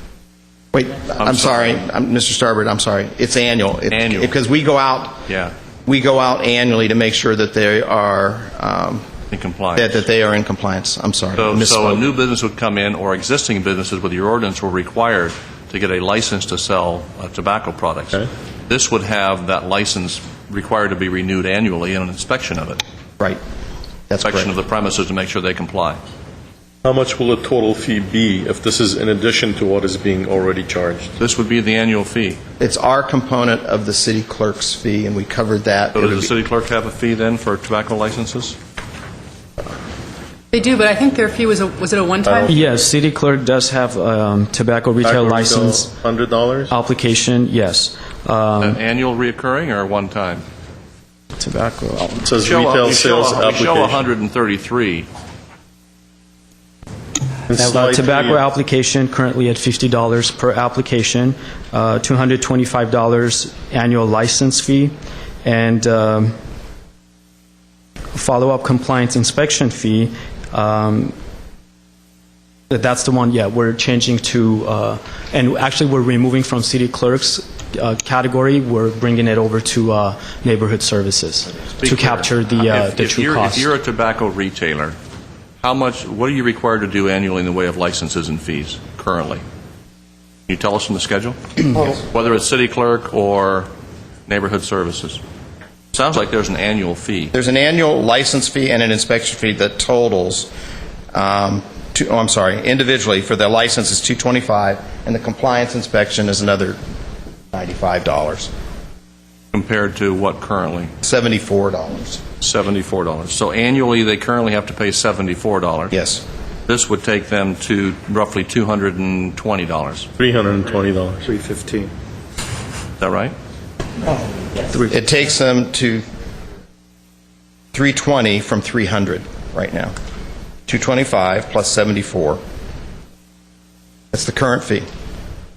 Wait, I'm sorry, sorry. I'm- Mr. Starbird, I'm sorry. It's annual. It- Annual. Because we go out. Yeah. We go out annually to make sure that they are. um, In compliance. That, that they are in compliance. I'm sorry. So- So a Misspoke. new business would come in, or existing businesses with your ordinance were required to get a license to sell uh, tobacco products. Okay. This would have that license required to be renewed annually and an inspection of it. Right. That's correct. Inspection of the premises to make sure they comply. How much will the total fee be if this is in addition to what is being already charged? This would be the annual fee. It's our component of the city clerk's fee, and we covered that. So It'll does the be- city clerk have a fee then for tobacco licenses? They do, but I think their fee was, a was it a one-time? Yes, city clerk does have um, tobacco retail license Hundred dollars? application, yes. An Um, annual reoccurring or one time? Tobacco, It says Show a- retail you show a- sales You show application. 133. And Now, slightly- Tobacco application currently at $50 per application, uh, $225 annual license fee, and um, follow-up compliance inspection fee. um, that- That's the one, yeah, we're changing to, uh, and actually, we're removing from city clerk's uh, category, we're bringing it over to uh, neighborhood services Be to clear. capture the uh, If- the if true you're- cost. If you're a tobacco retailer, how much, what are you required to do annually in the way of licenses and fees currently? Can you tell us from the schedule? Whether it's city clerk or neighborhood services? Sounds like there's an annual fee. There's an annual license fee and an inspection fee that totals, um, two, oh, I'm sorry, individually for the license is 225 and the compliance inspection is another $95, Compared to what currently? $74. $74. So annually, they currently have to pay $74. Yes. This would take them to roughly $220. $320. 315. Is that right? It takes them to 320 from 300 right now. 225 plus 74. That's the current fee.